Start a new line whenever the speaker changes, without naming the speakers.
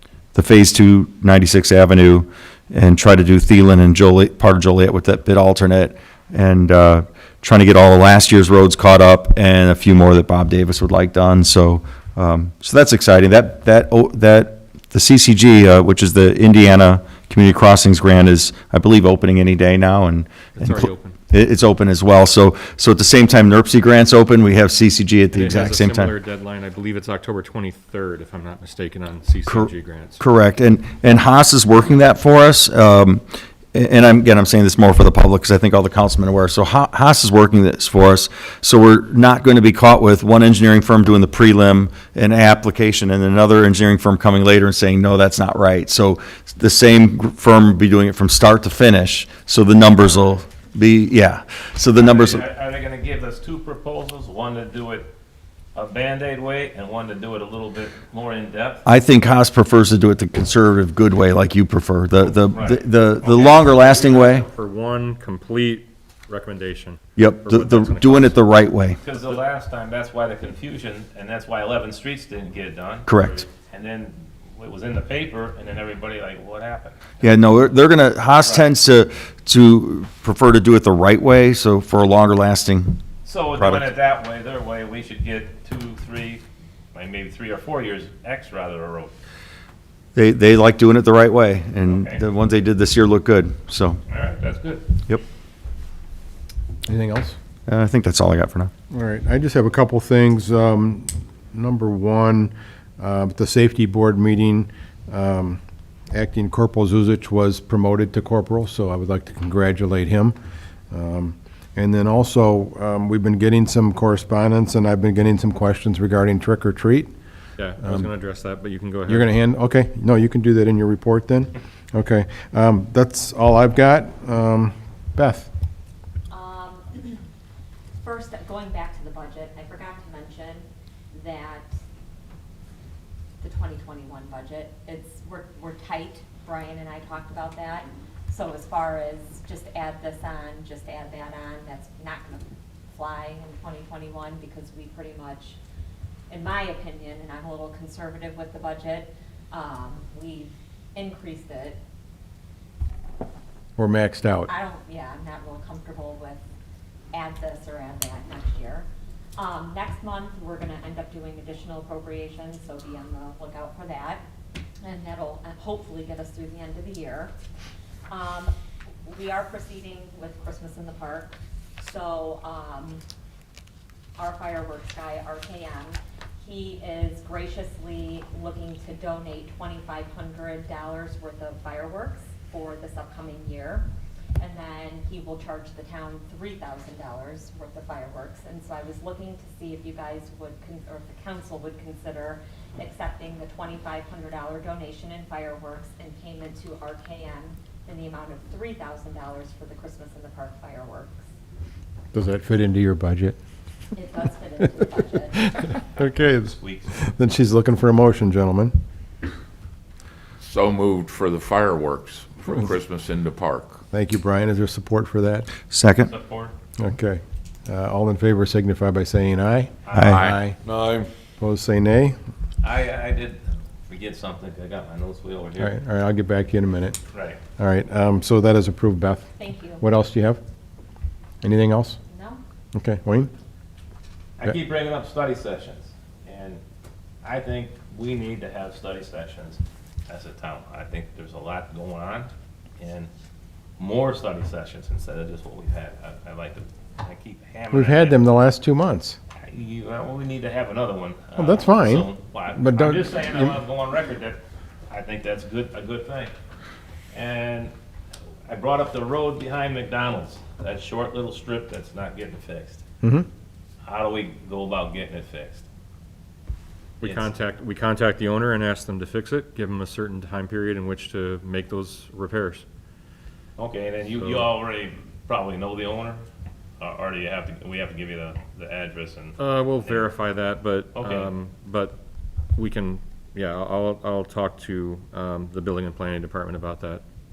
the Phase Two 96 Avenue and try to do Thielen and Joliet, part of Joliet with that bid alternate. And uh, trying to get all of last year's roads caught up and a few more that Bob Davis would like done. So, um, so that's exciting. That, that, oh, that, the CCG, uh, which is the Indiana Community Crossings Grant is, I believe, opening any day now and. It's
already open.
it's open as well. So, so at the same time NERC grant's open, we have CCG at the exact same time.
It has a similar deadline, I believe it's October 23rd, if I'm not mistaken, on CCG grants.
Correct, and, and Haas is working that for us. um, a- And I'm, again, I'm saying this more for the public, because I think all the councilmen are aware. So Ha- Haas is working this for us, so we're not going to be caught with one engineering firm doing the prelim and application, and another engineering firm coming later and saying, no, that's not right. So the same gr- firm will be doing it from start to finish, so the numbers will be, yeah, so the numbers.
Are are they gonna give us two proposals, one to do it a Band-Aid way and one to do it a little bit more in-depth?
I think Haas prefers to do it the conservative, good way, like you prefer, the, the, the-
Right.
the, the longer lasting way.
For one complete recommendation.
Yep,
Or
the,
what
the,
that's gonna
doing
cost.
it the right way,
Because the last time, that's why the confusion, and that's why 11 Streets didn't get done.
correct.
And then it was in the paper, and then everybody like, what happened?
Yeah, no, they're, they're gonna, Haas tends to, to prefer to do it the right way, so for a longer lasting,
So doing
Product.
it that way, their way, we should get two, three, like maybe three or four years X rather a road.
they, they like doing it the right way, and
Okay.
the ones they did this year look good, so,
All right, that's good.
yep.
Anything else?
Uh, I think that's all I got for now.
All right, I just have a couple things. Um, Number one, uh, the safety board meeting, um, Acting Corporal Zuzic was promoted to corporal, so I would like to congratulate him. Um, And then also, um, we've been getting some correspondence, and I've been getting some questions regarding trick or treat.
Yeah,
Um,
I was going to address that, but you can go ahead.
You're going to hand, okay, no, you can do that in your report then? Okay, um, that's all I've got. Um, Beth?
Um, First, going back to the budget, I forgot to mention that the 2021 budget, it's, we're, we're tight. Brian and I talked about that. So as far as just add this on, just add that on, that's not going to fly in 2021 because we pretty much, in my opinion, and I'm a little conservative with the budget, um, we increased it
We're maxed out.
I don't, yeah, I'm not real comfortable with add this or add that next year. Um, next month, we're gonna end up doing additional appropriations, so be on the lookout for that. And that'll uh, hopefully get us through the end of the year. Um, we are proceeding with Christmas in the Park, so, um, our fireworks guy, RKM. He is graciously looking to donate twenty-five hundred dollars worth of fireworks for this upcoming year. And then he will charge the town three thousand dollars worth of fireworks. And so I was looking to see if you guys would, con- or if the council would consider accepting the twenty-five hundred dollar donation in fireworks and payment to RKM in the amount of three thousand dollars for the Christmas in the Park fireworks.
Does that fit into your budget?
It does fit into the budget.
Okay, it's-
Weeks.
then she's looking for a motion, gentlemen.
So moved for the fireworks for Christmas in the park.
Thank you, Brian. Is there support for that?
Second,
Support.
Okay. Uh, All in favor signify by saying aye.
uh,
Aye.
Aye.
Opposed, say nay.
I, I did forget something, 'cause I got my notes way over
All right,
here.
all right, I'll get back to you in a minute.
Right.
All right, um, so that is approved, Beth.
Thank you.
What else do you have? Anything else?
No?
Okay, Wayne?
I keep bringing up study sessions, and I think we need to have study sessions as a town. I think there's a lot going on, and more study sessions instead of just what we've had. I, I like to, I keep hammering.
We've had them the last two months.
You, uh, well, we need to have another one.
Well, that's
uh,
fine,
soon. Well, I-
but don't-
I'm just saying, I'm
you-
gonna go on record that I think that's good, a good thing. And I brought up the road behind McDonald's, that short little strip that's not getting fixed.
Mhm.
How do we go about getting it fixed?
We
Yes.
contact, we contact the owner and ask them to fix it, give them a certain time period in which to make those repairs.
Okay, and then you, you
So-
already probably know the owner, or, or do you have to, we have to give you the, the address and,
Uh, we'll verify that, but,
Okay.
um, but we can, yeah, I'll, I'll talk to, um, the building and planning department about that.